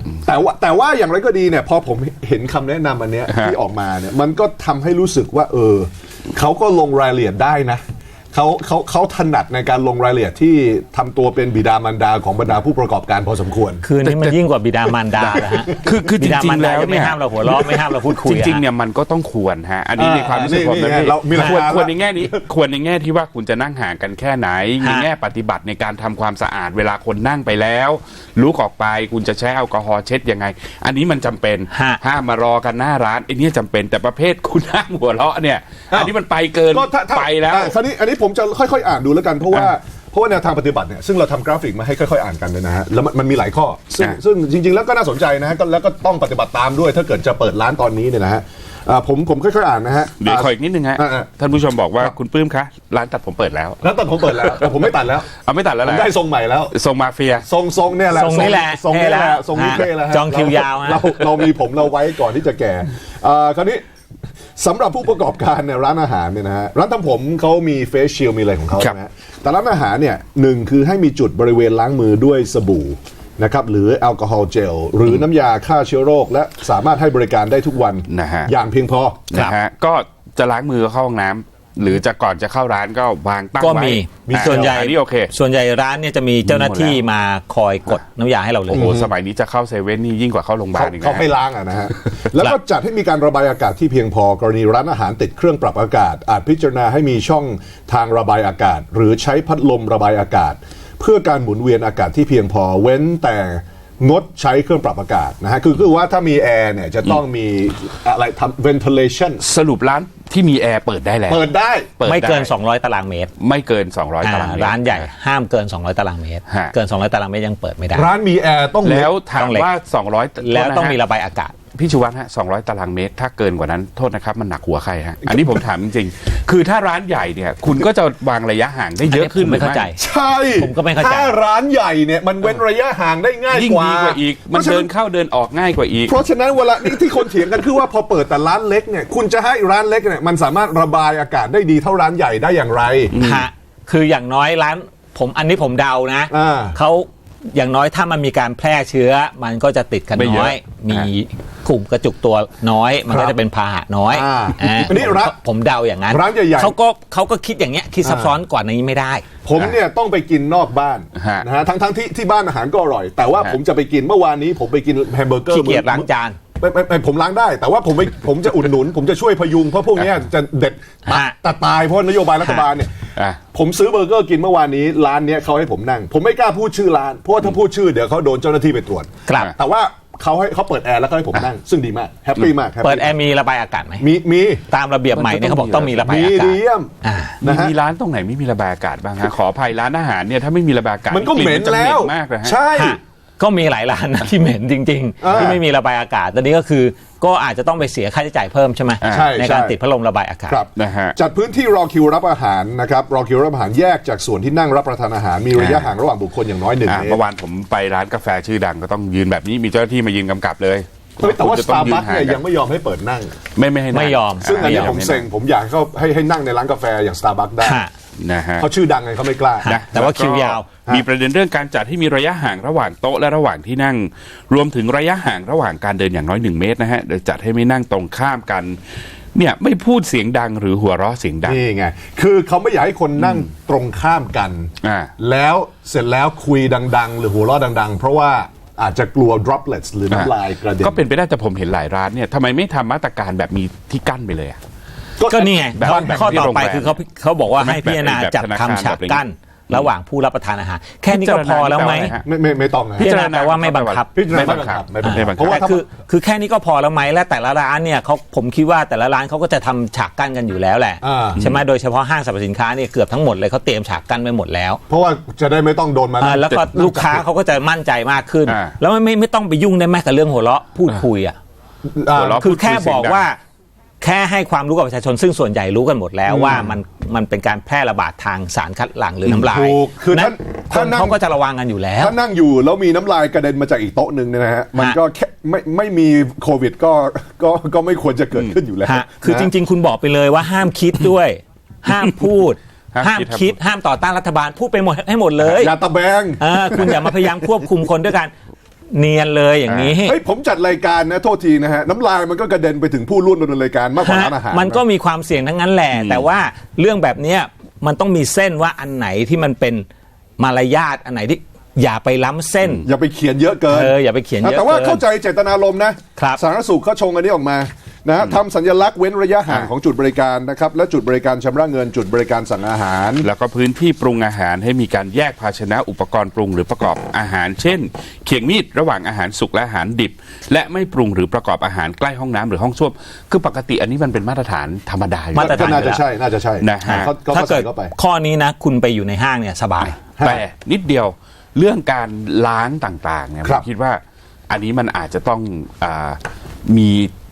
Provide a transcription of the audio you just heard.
แต่ว่าแต่ว่าอย่างไรก็ดีเนี่ยพอผมเห็นคำแนะนำอันเนี้ยฮะ ที่ออกมาเนี่ยมันก็ทำให้รู้สึกว่า เออเขาก็ลงรายละเอียดได้นะ เขาเขาเขาถนัดในการลงรายละเอียดที่ทำตัวเป็นบิดามารดาของบรรดาผู้ประกอบการพอสมควร คืนนี้มันยิ่งกว่าบิดามารดาแล้วฮะคือคือจบิดาริงมารๆดาแล้วจะไม่เนี่ยห้ามเราหัวเราะไม่ห้ามเราพูดคุยจริงๆอะเนี่ยมันก็ต้องควรฮะ อันนี้อ่าในความรู้สึกนี่ผมนะนี่ไงพี่เรามีหลักควรการควรละในแง่นี้ ควรในแง่ที่ว่าคุณจะนั่งห่างกันแค่ไหน มีแง่ปฏิบัติในการทำความสะอาดเวลาคนนั่งไปแล้วลุกออกไปคุณจะใช้แอลกอฮอล์เช็ดยังไง อันนี้มันจำเป็นฮะ ห้ามมารอกันหน้าร้านไอ้เนี่ยจำเป็นแต่ประเภทคุณนั่งหัวเราะเนี่ย อ้าว อันนี้มันไปเกินก็ถ้าถ้าไปแล้ว อะคราวนี้อันนี้ผมจะค่อยๆ อ่านดูแล้วกันเพราะว่าอะเพราะว่าแนวทางปฏิบัติเนี่ยซึ่งเราทำกราฟิกมาให้ค่อยๆ อ่านกันเลยนะฮะแล้วมันมันมีหลายข้อ ซึ่งอะ ซึ่งจริงๆแล้วก็น่าสนใจนะฮะก็แล้วก็ต้องปฏิบัติตามด้วย ถ้าเกิดจะเปิดร้านตอนนี้เนี่ยนะฮะอ่าผมผมค่อยๆอ่านนะฮะ เดี๋ยวขออีกนิดนึงฮะอะท่านผู้ชมบอกว่าคุณปลื้มคะร้านตัดผมเปิดแล้วแล้วตอนผมเปิดแล้วแต่ผมไม่ตัดแล้วเอาไม่ตัดแล้วผแหมละได้ทรงใหม่แล้ว ทรงมาเฟีย ทรงทรงเนี่ยแหละทรงนี้แหละทรงนี้แหละเท่แล้วทรงนี้ฮะเท่แล้วฮะจองคิวยาวฮะ เราเรามีผมเราไว้ก่อนที่จะแก่อ่าคราวนี้ สำหรับผู้ประกอบการเนี่ยร้านอาหารเนี่ยนะฮะร้านทำผมเขามีเฟสชิลมีอะไรของเขาครับ นะฮะแต่ร้านอาหารเนี่ยหนึ่งคือให้มีจุดบริเวณล้างมือด้วยสบู่นะครับหรือแอลกอฮอล์เจล หรือน้ำยาฆ่าเชื้อโรค และสามารถให้บริการได้ทุกวันนะฮะ อย่างเพียงพอ นะฮะก็จะล้างมือเข้าห้องน้ำ หรือจะก่อนจะเข้าร้านก็วางตั้งก็ไว้มีมีส่วนใหญ่อันนี้โอเค ส่วนใหญ่ร้านเนี่ยจะมีเจ้าหน้าที่มาคอยกดน้ำยาให้เราเลย โอ้โหสมัยนี้จะเข้าเซเว่นนี่ยิ่งกว่าเข้าโรงพยาบาเขาลอีกเขานะให้ล้างอะนะฮะ แล้วก็จัดให้มีการระบายอากาศที่เพียงพอกรณีร้านอาหารติดเครื่องปรับอากาศ อาจพิจารณาให้มีช่องทางระบายอากาศ หรือใช้พัดลมระบายอากาศ เพื่อการหมุนเวียนอากาศที่เพียงพอเว้นแต่ งดใช้เครื่องปรับอากาศนะฮะคือคือว่าถ้ามีแอร์เนี่ยจะต้องมีอะไรทำ ventilation สรุปร้านที่มีแอร์เปิดได้แล้วเปิดได้ปิดไม่เกิน ด้200 ตารางเมตรไม่เกิน 200ตารางเมตร ร้านใหญ่ห้ามเกิน 200 ตารางเมตร ฮะ เกิน 200 ตารางเมตรยังเปิดไม่ได้ ร้านมีแอร์ต้องแล้วถามต้องเล็กว่า 200แล้วต้องมีโทษนฮระบายอากาศ พี่ชูวัฒน์ฮะ200ตารางเมตร ถ้าเกินกว่านั้นโทษนะครับ มันหนักหัวใครฮะ อันนี้ผมถามจริงๆ คือถ้าร้านใหญ่เนี่ย คุณก็จะวางระยะห่างได้เยอะขึ้นอันนี้ผมไม่เข้าใจ ใช่ผมก็ไม่เข้าใจ ถ้าร้านใหญ่เนี่ยมันเว้นระยะห่างได้ง่ายยิ่งกว่าดีกว่าอีก มันพราะฉะเดินเข้าเดินออกง่ายกว่าอีก เพราะฉะนั้นเวลานี่ที่คนเถียงกันคือว่าพอเปิดแต่ร้านเล็กเนี่ยคุณจะให้ร้านเล็กเนี่ยมันสามารถระบายอากาศได้ดีเท่าร้านใหญ่ได้อย่างไรฮะคืออย่างน้อยร้าน ผมอันนี้ผมเดานะอ่าเขาอย่างน้อยถ้ามันมีการแพร่เชื้อ มันก็จะติดกันไม่เยน้อะอยมี กลุ่มกระจุกตัวน้อย มันครัก็บจะเป็นพาหะน้อยอ่าอ่าอันนี้ร้านผมเดาอย่างนั้นร้านใหญ่ๆ เขาก็เขาก็คิดอย่างเงี้ยคิดซับซ้อนกว่านี้ไม่ได้ ผมเนี่ยต้องไปกินนอกบ้านฮะนะฮะทั้งทั้งที่ที่บ้านอาหารก็อร่อย แต่ว่าฮะ ผมจะไปกินเมื่อวานนี้ผมไปกินแฮมเบอร์เกอร์ขี้เกียจมื้อ ล้างจาน ไม่ไม่ไม่ผมล้างได้ แต่ว่าผมไม่ผมจะอุดหนุน ผมจะช่วยพยุง เพราะพวกเนี้ยจะเด็ดฮะแต่ตายเพราะนโยบายรัฐบาลเนี่ยอะ ผมซื้อเบอร์เกอร์กินเมื่อวานนี้ร้านเนี้ยเขาให้ผมนั่ง ผมไม่กล้าพูดชื่อร้านเพราะว่าถ้าพูดชื่อเดี๋ยวเขาโดนเจ้าหน้าที่ไปตรวจ ครับ แต่ว่า เขาให้เขาเปิดแอร์แล้วเขาให้ผมนั่ง ซึ่งดีมากแฮปปี้มาก happy เปิดแอร์มีระบายอากาศไหมมีมีตามระเบียบใหม่เนี่ยเขาบอกต้องมีระบายมีอากาศดีเยี่ยมอ่ามีนะฮะมีร้านตรงไหนไม่มีระบายอากาศบ้างฮะขออภัยร้านอาหารเนี่ยถ้าไม่มีระบายอากาศมันก็เหม็นจะแล้วมากเลยฮะใช่ฮะ ก็มีหลายร้านนะที่เหม็นจริงอ่าๆที่ไม่มีระบายอากาศตอนนี้ก็คือก็อาจจะต้องไปเสียค่าใช้จ่ายเพิ่มใช่ไหมอ่าใช่ในการใช่ติดพัดลมระบายอากาศครับนะฮะจัดพื้นที่รอคิวรับอาหารนะครับรอคิวรับอาหารแยกจากส่วนที่นั่งรับประทานอาหารมีระยะอ่าห่างระหว่างบุคคลอย่างน้อยหนึ่งอะเมตเมื่รอวานผมไปร้านกาแฟชื่อดังก็ต้องยืนแบบนี้มีเจ้าหน้าที่มายืนกำกับเลยเฮ้ยแต่ว่าคุณสจะตาองร์บัคห่เนี่ยกัยังไม่ยอมให้เปิดนั่ง ไม่ไม่ให้นั่งไม่ยอม ซึ่งอันเนี้ยไยผมเซ็งผมอยากให้เขาให้ให้นั่งในร้านกาแฟอย่างสตาร์บัคได้ฮะ นะฮะ เขาชื่อดังไงเขาไม่กล้าฮะแต่ว่าคิวยาวก็มีประเด็นเรื่องการจัดให้มีระยะห่างระหว่างโต๊ะและระหว่างที่นั่ง รวมถึงระยะห่างระหว่างการเดินอย่างน้อยหนึ่งเมตรนะฮะโดยจัดให้ไม่นั่งตรงข้ามกัน เนี่ยไม่พูดเสียงดังหรือหัวเราะเสียงดัง นี่ไง คือเขาไม่อยากให้คนนั่งตรงข้ามกัน อ่า แล้วเสร็จแล้วคุยดัง ๆ หรือหัวเราะดัง ๆ เพราะว่าอาจจะกลัว droplets หรือน้ำลายกระเด็น ก็เป็นไปได้แต่ผมเห็นหลายร้านเนี่ยทำไมไม่ทำมาตรการแบบมีที่กั้นไปเลยอะ ก็นี่ไงแบบข้อแบบข้อที่ต่อไปโรงแรมคือเขาเขาบอกว่าใช่ไหมให้พิจารณาแบบจัดธนาคารทำฉากแบบนี้กั้นระหว่างผู้รับประทานอาหารแค่นี้ก็พอแล้วไหมพิจารณาแปลว่าอะไรฮะไม่ไม่ไม่ต้องนะพิจารณาแปลว่าไม่บังคับพิจารณาไม่ไม่บับังงคัคับบไม่บังไม่คับับงคับเพราะว่าถ้าคือคือแค่นี้ก็พอแล้วไหมและแต่ละร้านเนี่ยเขาผมคิดว่าแต่ละร้านเขาก็จะทำฉากกั้นกันอยู่แล้วแหละอ่าใช่ไหมโดยเฉพาะห้างสรรพสินค้าเนี่ยเกือบทั้งหมดเลยเขาเตรียมฉากกั้นไว้หมดแล้ว เพราะว่าจะได้ไม่ต้องโดนมาอ่าแล้วก็ลูกค้าเขาก็จะมั่นใจมากขึ้นอ่าแล้วไม่ไม่ไม่ต้องไปยุ่งได้แม้กับเรื่องหัวเราะพูดคุยอะอ่าหัวเราะคือแค่พูดคุยเสีบยงอกดังว่า แค่ให้ความรู้กับประชาชนซึ่งส่วนใหญ่รู้กันหมดแล้วว่ามันมันเป็นการแพร่ระบาดทางสารคัดหลั่งหรือน้ำลายถูกคือนั้ถ้านคถ้านนั่ง เขาก็จะระวังกันอยู่แล้ว ถ้านั่งอยู่แล้วมีน้ำลายกระเด็นมาจากอีกโต๊ะหนึ่งเนี่ยนะฮะ มันก็แค่ไม่ไม่มีโควิดก็ก็ก็ไม่ควรจะเกิดขึ้นอยู่แล้วฮะคือจริง ๆ คุณบอกไปเลยว่าห้ามคิดด้วย ห้ามพูด ห้ามห้ามคิด คิดห้ามต่อต้านรัฐบาลพูดไปหมดให้หมดเลย อย่าตะแบง เออคุณอย่ามาพยายามควบคุมคนด้วยกัน เนียนเลยอย่างนี้ เฮ้ยผมจัดรายการนะโทษทีนะฮะน้ำลายมันก็กระเด็นไปถึงผู้ร่วมดำเนินรายการมากกว่าร้านอาหารมันก็มีความเสี่ยงทั้งนั้นแหละ แต่ว่าเรื่องแบบเนี้ยมันต้องมีเส้นว่าอันไหนที่มันเป็นมารยาทอันไหนที่อย่าไปล้ำเส้น อย่าไปเขียนเยอะเกินเอออย่าไปเขียนเยอะแต่ว่าเกินเข้าใจเจตนารมณ์นะครับสาธารณสุขเขาชงอันนี้ออกมา นะฮะทำสัญลักษณ์เว้นระยะห่างของจุดบริการนะครับและจุดบริการชำระเงินจุดบริการสั่งอาหาร แล้วก็พื้นที่ปรุงอาหารให้มีการแยกภาชนะอุปกรณ์ปรุงหรือประกอบอาหาร เช่น เขียงมีดระหว่างอาหารสุกและอาหารดิบ และไม่ปรุงหรือประกอบอาหารใกล้ห้องน้ำหรือห้องส้วมคือปกติอันนี้มันเป็นมาตรฐานธรรมดาอยู่มาตรฐ ก็นน่าจะใช่น่าจะใช่นะฮะ เขาเขาถ้าก็เกิใส่ดเข้าไป ข้อนี้นะ คุณไปอยู่ในห้างเนี่ยสบาย แต่นิดเดียวเรื่องการล้างต่างๆเนี่ยคผรับมคิดว่าอันนี้มันอาจจะต้องอามี